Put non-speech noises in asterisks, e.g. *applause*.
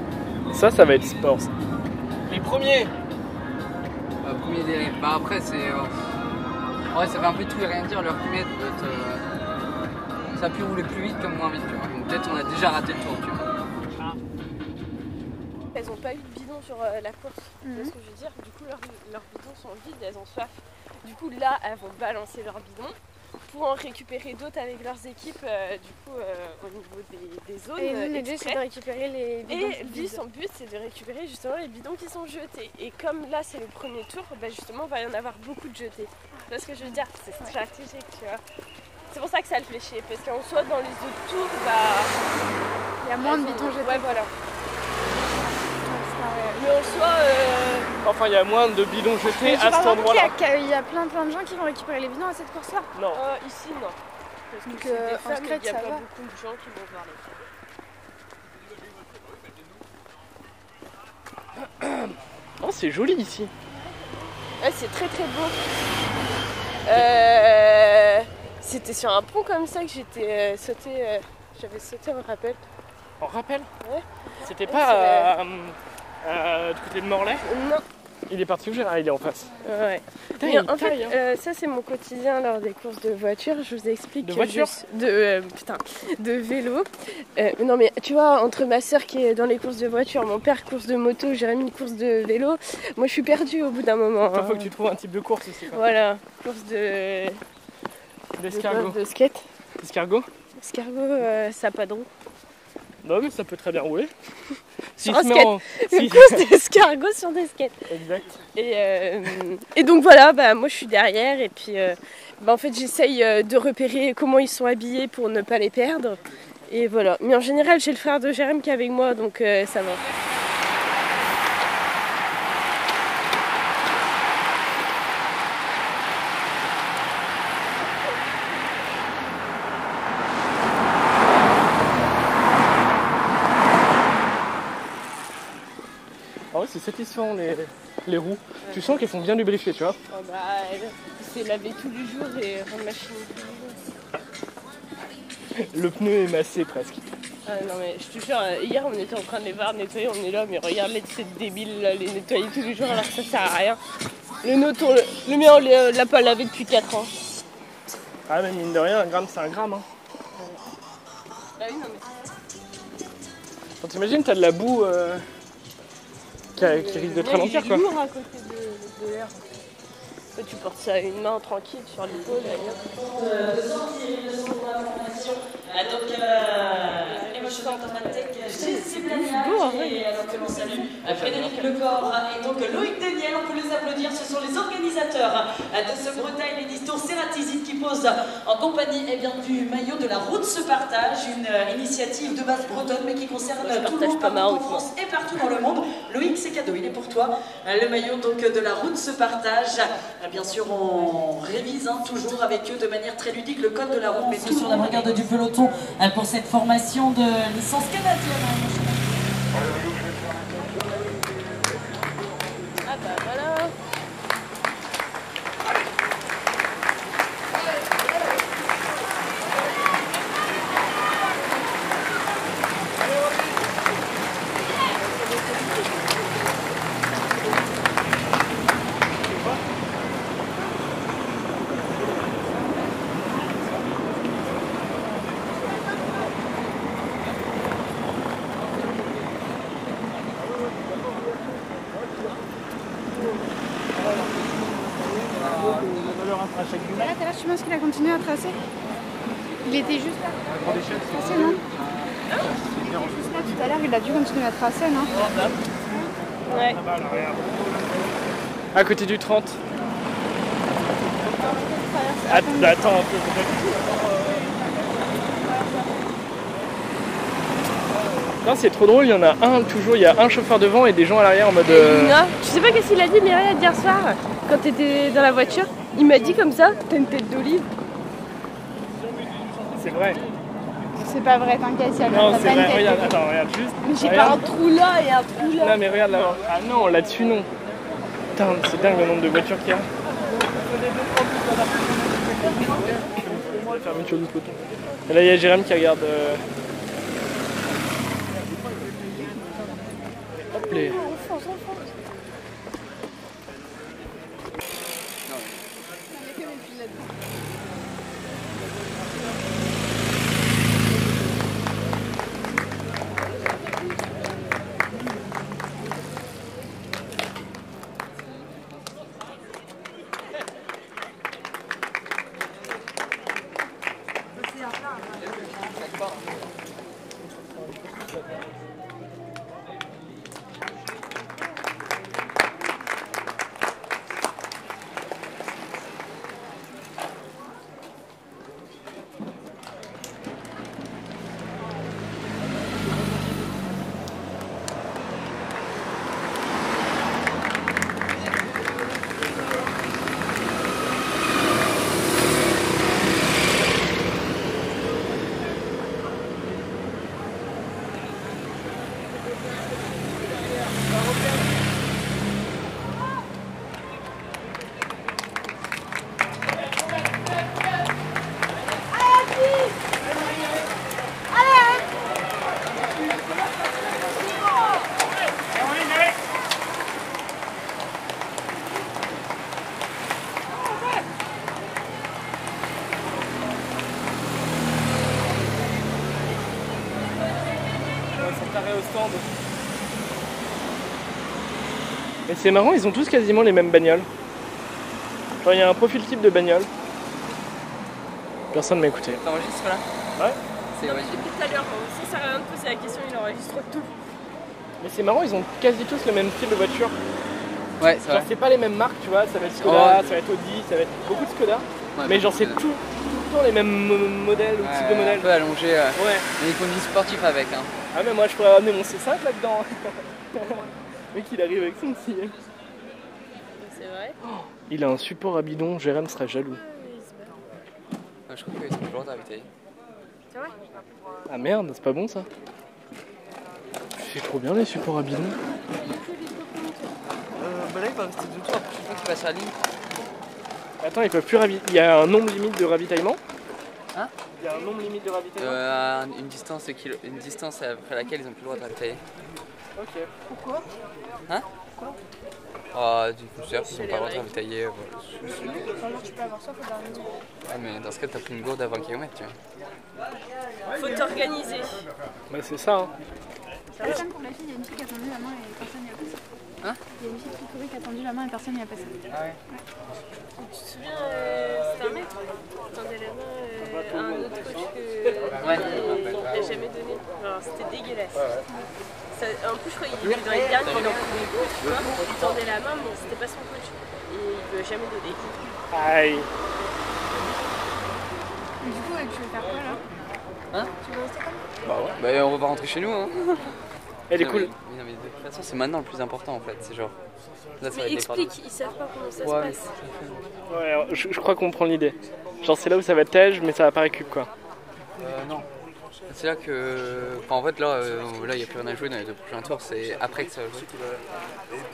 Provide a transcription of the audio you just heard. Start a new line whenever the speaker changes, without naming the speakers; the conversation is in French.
Ça, ça va être sport. ça.
Les premiers bah, Premier délai. Bah après c'est. euh, Ouais ça fait un peu tout et rien dire leur kilomètre doit être, euh, Ça a pu rouler plus vite comme moins vite tu vois. Donc peut-être on a déjà raté le tour tu vois.
Elles n'ont pas eu de bidon sur euh, la course. Tu
Mhm.
vois ce que je veux dire Du coup, leurs leurs bidons sont vides, elles ont soif. Du coup, là, elles vont balancer leurs bidons pour en récupérer d'autres avec leurs équipes, euh, du coup, euh, au niveau des, des zones.
Et
euh,
le but, c'est
exprès.
de récupérer les bidons
Et lui, son but, c'est de récupérer justement les bidons qui sont jetés. Et comme là, c'est le premier tour, bah, justement, il va y en avoir beaucoup de jetés. Tu vois ce que je veux dire C'est stratégique, tu vois. C'est pour ça que ça le fait chier, parce qu'en soi, dans les autres tours, bah.
Il y a moins de
elles ont-
bidons jetés.
Ouais, voilà.
Ouais,
Mais en soi, euh,
Enfin, il y a moins de bidons
c'est
jetés
vrai. Mais tu
à
parles
cet
vraiment qu'il y
endroit-là.
a- qu'il y a- Il y a plein plein de gens qui vont récupérer les bidons à cette course-là.
Non.
euh, ici, non. Parce que
Donc,
c'est
euh,
des
en
femmes,
secret,
il n'y a
ça
pas
va.
beaucoup de gens qui vont voir les femmes.
Oh, c'est joli ici.
Ouais, c'est très très beau. Euh, C'était sur un pont comme ça que j'étais euh, sauté. J'avais sauté, on me rappelle.
On rappelle
Ouais.
C'était
Ouais,
pas euh, euh, du côté de Morlaix
Non,
Il est parti où j'ai- Ah, il est en face.
ouais.
Putain,
Mais
il
en
taille,
fait,
hein.
euh, ça c'est mon quotidien lors des courses de voiture. Je vous explique
De
que
voiture
je suis- de euh, putain de vélo. Euh, non mais tu vois entre ma sœur qui est dans les courses de voiture, mon père course de moto, Jérémy course de vélo, moi je suis perdue au bout d'un moment.
Toi,
hein.
faut que tu trouves un type de course aussi. quoi.
Voilà, course de
D'escargot.
de skate,
Escargot
escargot, euh, sapadon. *laughs*
Non, mais ça peut très bien rouler. Si
Sur un *laughs* Une
si-
course d'escargot sur des skates.
*laughs* Exact.
Et, euh, et donc voilà, bah, moi je suis derrière et puis euh, bah, en fait j'essaye euh, de repérer comment ils sont habillés pour ne pas les perdre. Et voilà. Mais en général j'ai le frère de Jérém qui est avec moi donc euh, ça va.
Ah ouais, c'est satisfaisant les, les roues. Tu sens qu'elles sont bien lubrifiées, tu vois.
Oh, bah, c'est laver tous les jours et remachiner tous les
Le pneu est massé presque.
jours. Ah non mais je te jure, hier on était en train de les voir nettoyer, on est là mais regarde les cette débile les nettoyer tous les jours alors ça sert à rien. Le nôtre, le mien on l'a pas lavé depuis 4 ans.
Ah, mais mine de rien, un gramme, c'est un gramme. Hein.
Bah
Enfin, T'imagines, t'as de la boue euh, qui, a- qui risque d'être à l'enfer, quoi.
lourd hein, à côté de, l'air. Tu portes ça à une main tranquille sur l'épaule.
Donc, euh, Emotional Dramatic, Jessie Blagnac euh, et alors que l'on salue euh, Frédéric Lecor hein, et donc Loïc Daniel, on peut les applaudir, ce sont les organisateurs euh, de ce Bretagne Ladies Tour Ceratizid qui pose en compagnie eh bien, du maillot de la route se partage, une euh, initiative de base bretonne mais qui concerne
Moi, je
tout le
partage
monde
pas ma
partout en
route, moi.
France et partout dans le monde. Loïc, c'est cadeau, il est pour toi. Euh, Le maillot donc de la route se partage. Euh, Bien sûr, on révise hein, toujours avec eux de manière très ludique le code de la route. Mais tout sur la brigade du peloton hein, pour cette formation de licence canadienne. hein,
Ah bah voilà.
Là, tout à l'heure, tu penses qu'il a continué à tracer Il était juste là. Tracé, non Il était juste là Ah, tout à l'heure, il a dû continuer à tracer, non
Ouais.
À côté du 30. Att- Attends un peu, peut-être. Non, c'est trop drôle, il y en a un toujours, il y a un chauffeur devant et des gens à l'arrière en mode. euh,
Lina, tu sais pas qu'est-ce qu'il a dit, mais regarde hier soir, quand t'étais dans la voiture, il m'a dit comme ça, t'as une tête d'olive.
C'est vrai.
C'est pas vrai, t'inquiète, il y a
Non,
t'as
c'est
pas une
vrai.
tête.
Regarde, attends, regarde juste.
Mais j'ai pas un
Regarde.
trou là et un trou là.
Non, mais regarde là. Ah non, là-dessus, non. Putain, c'est dingue le nombre de voitures qu'il y a. La fermeture du peloton. Et là, il y a Jérém qui regarde. euh, Hop, les-
Ah,
Mais c'est marrant, ils ont tous quasiment les mêmes bagnoles. Genre, il y a un profil type de bagnole. Personne m'a écouté.
T'enregistres là
Ouais.
C'est original.
Depuis tout à l'heure, euh, ça sert à rien de poser la question, il enregistre tout.
Mais c'est marrant, ils ont quasi tous le même style de voiture.
Ouais, c'est
Genre,
vrai.
c'est pas les mêmes marques, tu vois. Ça va être
Oh,
Skoda,
ouais.
ça va être Audi, ça va être beaucoup de Skoda.
Ouais,
mais genre, c'est
euh,
tout, tout le temps les mêmes mo- modèles ou
ouais,
types de
Un
modèles.
peu allongé. euh,
Ouais.
mais ils font du sportif avec. Hein.
Ah, mais moi, je pourrais amener mon C5 là-dedans. *laughs* Le Mec, il arrive avec son petit.
C'est vrai.
Il a un support à bidon, Jérém sera jaloux.
Euh, Je crois qu'ils sont toujours invités.
Ah merde, c'est pas bon ça. C'est trop bien les supports à bidon.
Euh, bah là, il va rester deux tours. Je crois qu'il passe à la ligne.
Attends, ils peuvent plus ravitailler. Il y a un nombre limite de ravitaillement
Hein
Il y a un nombre limite de ravitaillement
Euh, à une, distance de kilo- une distance après laquelle ils ont plus le droit de ravitailler.
Ok.
Ah, du coup, c'est-à-dire qu'ils n'ont pas le droit de ravitailler. euh, voilà.
Genre, tu peux avoir soif au dernier moment.
Ah, mais dans ce cas, t'as pris une gourde à 20 km, tu vois.
Faut t'organiser.
Euh.
Bah c'est ça. Hein.
Ça ressemble pour la fille, il y a une fille qui a tendu la main et personne n'y a passé.
Hein
Il y a une fille qui courait qui a tendu la main et personne n'y a passé.
Tu te souviens, euh, c'était un mec qui tendait la main euh, à un autre coach que
Ouais.
il n'a jamais donné. Enfin, c'était dégueulasse. Ça- en plus, je crois qu'il était dans les derniers, il en pouvait plus, tu vois. Il tendait la main, mais c'était pas son coach. Et il veut jamais donner.
Aïe.
Mais du coup, euh, tu veux faire quoi là
Bah ouais. Bah, on va rentrer chez nous, hein.
Elle est
Non,
cool.
mais- mais non, mais de toute façon, c'est maintenant le plus important en fait. C'est genre. Là, ça va
Mais
être les pardons.
explique, ils savent pas comment ça
Ouais, mais
se passe.
Ouais, alors, je, je crois qu'on prend l'idée. Genre c'est là où ça va être tège, mais ça va pas récup quoi.
euh, c'est là que. Enfin, en fait, là, euh, là, il n'y a plus rien à jouer dans les deux prochains tours. C'est après que ça va jouer.